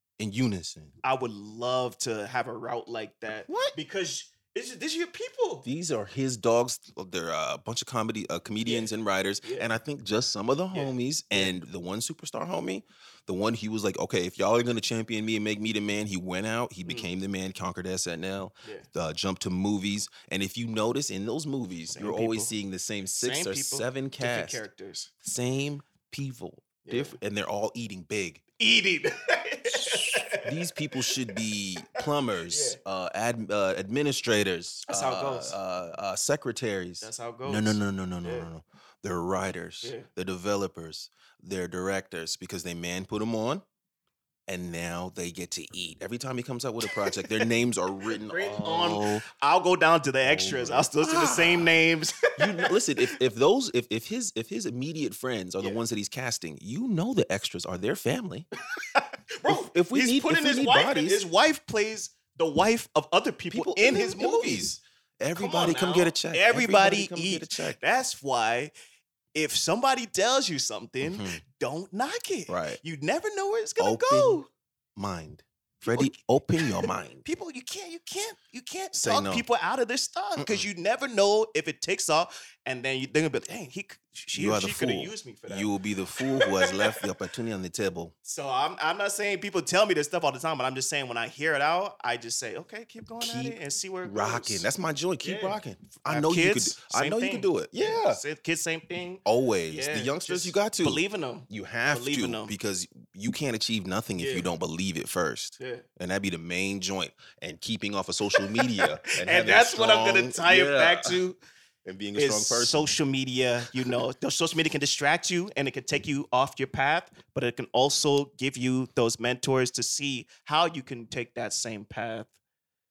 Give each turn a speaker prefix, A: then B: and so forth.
A: in unison.
B: I would love to have a route like that.
A: What?
B: Because it's, these are your people.
A: These are his dogs. They're uh, a bunch of comedy uh, comedians and writers,
B: Yeah.
A: and I think just some of the
B: Yeah.
A: homies
B: Yeah.
A: and the one superstar homie, the one he was like, okay, if y'all are gonna champion me and make me the man, he went out, he
B: Mm.
A: became the man, conquered SNL,
B: Yeah.
A: uh, jumped to movies, and if you notice in those movies,
B: Same
A: you're always
B: people.
A: seeing the same six
B: Same
A: or
B: people,
A: seven
B: Different
A: casts,
B: characters.
A: same people,
B: Yeah.
A: different, and they're all eating big.
B: Eating.
A: These people should be plumbers, uh, ad, uh, administrators,
B: That's how it
A: uh,
B: goes.
A: Uh, uh, secretaries.
B: That's how it goes.
A: No, no, no, no, no, no,
B: Yeah.
A: no, no. They're writers,
B: Yeah.
A: they're developers, they're directors because they man put them on and now they get to eat. Every time he comes out with a project, their names are written
B: Written on-
A: on.
B: I'll go down to the
A: Oh
B: extras.
A: Over.
B: I'll still see the
A: Ah.
B: same names.
A: You know, listen, if, if those if, if his if his immediate friends are the
B: Yeah.
A: ones that he's casting, you know the extras are their family.
B: Bro,
A: If- if we
B: he's
A: need-
B: putting
A: if we
B: his
A: need
B: wife.
A: bodies-
B: his wife plays the wife of other people, in, his movies.
A: Everybody come,
B: now.
A: get a check.
B: Everybody
A: come get a
B: eat.
A: check.
B: That's why if somebody tells you something,
A: Mhm.
B: don't knock it.
A: Right.
B: You never know where it's gonna
A: Open-
B: go.
A: Mind. Freddie, open your mind.
B: People, you can't, you can't, you can't
A: Say
B: talk
A: no.
B: people out of their stuff because you never know if it takes off, and then you, they're gonna be like, "Dang, he c- She,
A: You are the
B: she could have
A: fool.
B: used me for that.
A: You will be the fool who has left the opportunity on the table.
B: so I'm, I'm not saying people tell me this stuff all the time, but I'm just saying when I hear it out, I just say, okay, keep going at it
A: Keep
B: and see where it
A: Rocking.
B: goes.
A: That's my joy. Keep
B: Yeah.
A: rocking. I
B: Have
A: know you could.
B: kids,
A: do- I
B: same
A: know you
B: thing.
A: could do it. Yeah.
B: Sa- Kids, same thing.
A: Always.
B: Yeah,
A: the youngsters,
B: just
A: you got to
B: Believe in them.
A: You have
B: believe
A: to
B: in 'em.
A: because you can't achieve nothing if
B: Yeah.
A: you don't believe it first,
B: Yeah.
A: and that'd be the main joint. And keeping off of social media,
B: And,
A: having a
B: that's what I'm gonna
A: strong-
B: tie it
A: yeah,
B: back to.
A: and being a strong
B: Is
A: person.
B: social media, you know, the social media can distract you and it can take you off your path, but it can also give you those mentors to see how you can take that same path.